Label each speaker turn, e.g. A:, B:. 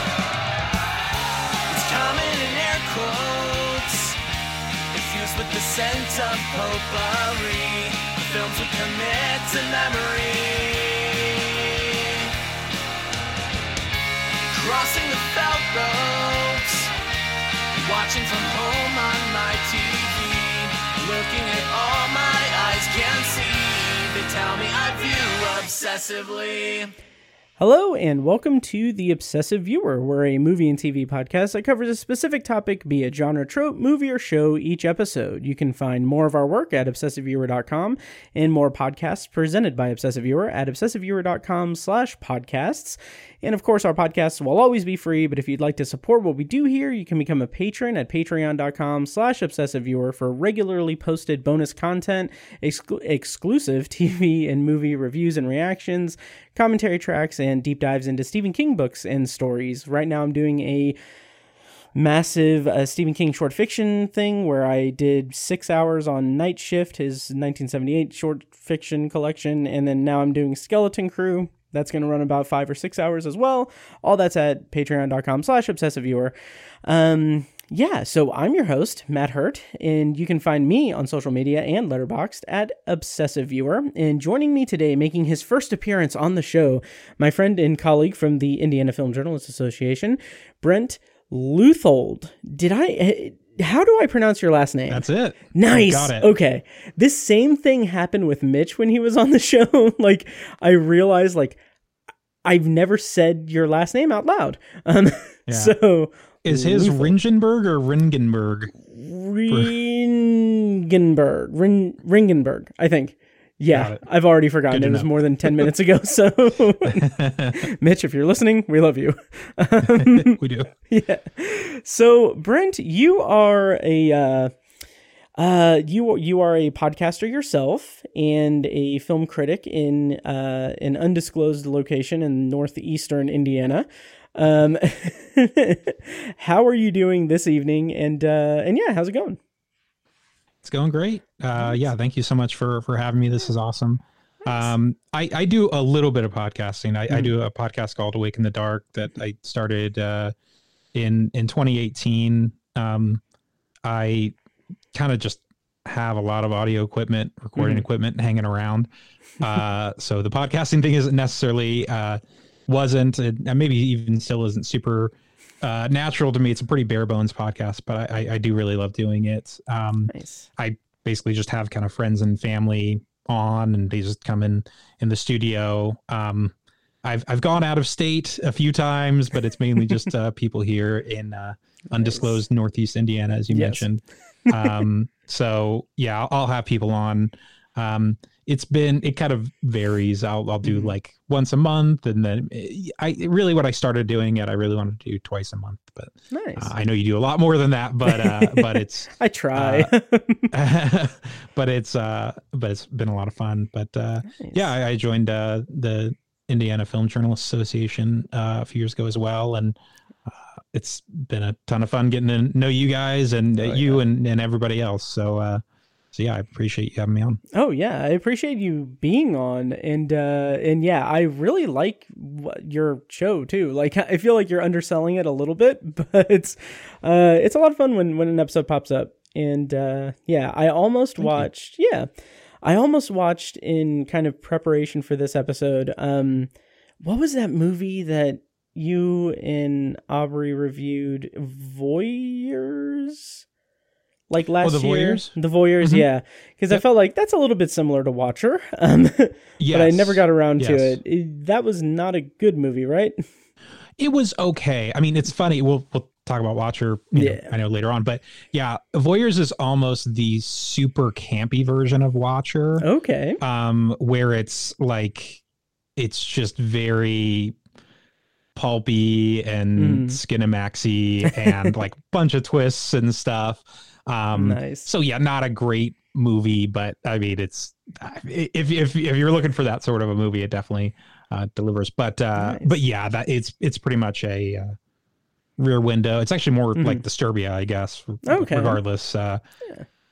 A: It's common in air quotes, infused with the scent of potpourri. The films we commit to memory. Crossing the felt roads, watching from home on my TV, looking at all tell me I view obsessively.
B: Hello, and welcome to The Obsessive Viewer. We're a movie and TV podcast that covers a specific topic, be it genre, trope, movie, or show each episode. You can find more of our work at obsessiveviewer.com and more podcasts presented by Obsessive Viewer at obsessiveviewer.com slash podcasts. And of course, our podcasts will always be free, but if you'd like to support what we do here, you can become a patron at patreon.com slash obsessiveviewer for regularly posted bonus content, exclu- exclusive TV and movie reviews and reactions, commentary tracks, and deep dives into Stephen King books and stories. Right now, I'm doing a massive uh, Stephen King short fiction thing where I did six hours on Night Shift, his 1978 short fiction collection, and then now I'm doing Skeleton Crew. That's going to run about five or six hours as well. All that's at patreon.com slash obsessive viewer. Um, yeah, so I'm your host, Matt Hurt, and you can find me on social media and Letterboxd at Obsessive Viewer. And joining me today, making his first appearance on the show, my friend and colleague from the Indiana Film Journalists Association, Brent Leuthold. Did I? How do I pronounce your last name?
C: That's it.
B: Nice.
C: Got it.
B: Okay. This same thing happened with Mitch when he was on the show. like I realized like I've never said your last name out loud. Um
C: Yeah.
B: so
C: Is his
B: Leuthold.
C: Ringenberg or Ringenberg?
B: Ringenberg. Rin, Ringenberg, I think. Yeah. I've already forgotten. It was
C: know.
B: more than 10 minutes ago. So, Mitch, if you're listening, we love you. Um,
C: we do.
B: yeah. So, Brent, you are a uh, uh, you you are a podcaster yourself and a film critic in uh, an undisclosed location in northeastern Indiana. Um, how are you doing this evening? And uh, and yeah, how's it going?
C: It's going great. Uh, yeah, thank you so much for for having me. This is awesome. Um, I, I do a little bit of podcasting. I, I do a podcast called Awake in the Dark that I started uh, in in 2018. Um, I kind of just have a lot of audio equipment, recording
B: Mhm.
C: equipment hanging around. Uh, so the podcasting thing isn't necessarily uh, wasn't and maybe even still isn't super uh, natural to me. It's a pretty bare bones podcast, but I, I, I do really love doing it. Um,
B: Nice.
C: basically just have kind of friends and family on and they just come in in the studio um i've i've gone out of state a few times but it's mainly just uh people here in uh undisclosed northeast indiana as you
B: Yes.
C: mentioned um so yeah I'll, I'll have people on um it's been it kind of varies i'll i'll do
B: Mhm.
C: like once a month and then i really what i started doing it i really wanted to do twice a month but
B: Nice.
C: uh, i know you do a lot more than that but uh but it's
B: I try.
C: but it's uh but it's been a lot of fun but uh
B: Nice.
C: yeah I, I joined uh the indiana film journalists association uh, a few years ago as well and uh, it's been a ton of fun getting to know you guys and uh,
B: Oh,
C: you and, and everybody else so uh so yeah i appreciate you having me on
B: Oh yeah, I appreciate you being on, and uh, and yeah, I really like your show too. Like I feel like you're underselling it a little bit, but it's uh, it's a lot of fun when when an episode pops up. And uh, yeah, I almost
C: Thank you.
B: watched. Yeah, I almost watched in kind of preparation for this episode. Um, what was that movie that you and Aubrey reviewed? Voyeurs. Like last
C: Oh, The
B: year,
C: Voyeurs?
B: the Voyeurs,
C: Mhm.
B: yeah, because I felt like that's a little bit similar to Watcher, um,
C: yes
B: but I never got around to it. it. That was not a good movie, right?
C: it was okay i mean it's funny we'll we'll talk about watcher you know,
B: Yeah.
C: i know later on but yeah voyeurs is almost the super campy version of watcher
B: Okay,
C: um where it's like it's just very pulpy and
B: Mm.
C: skinemaxy and like bunch of twists and stuff um
B: nice.
C: so yeah not a great movie but i mean it's if if if you're looking for that sort of a movie it definitely uh delivers but uh
B: Nice.
C: but yeah that it's it's pretty much a uh, rear window it's actually more
B: Mhm.
C: like disturbia i guess
B: Okay.
C: regardless uh
B: Yeah.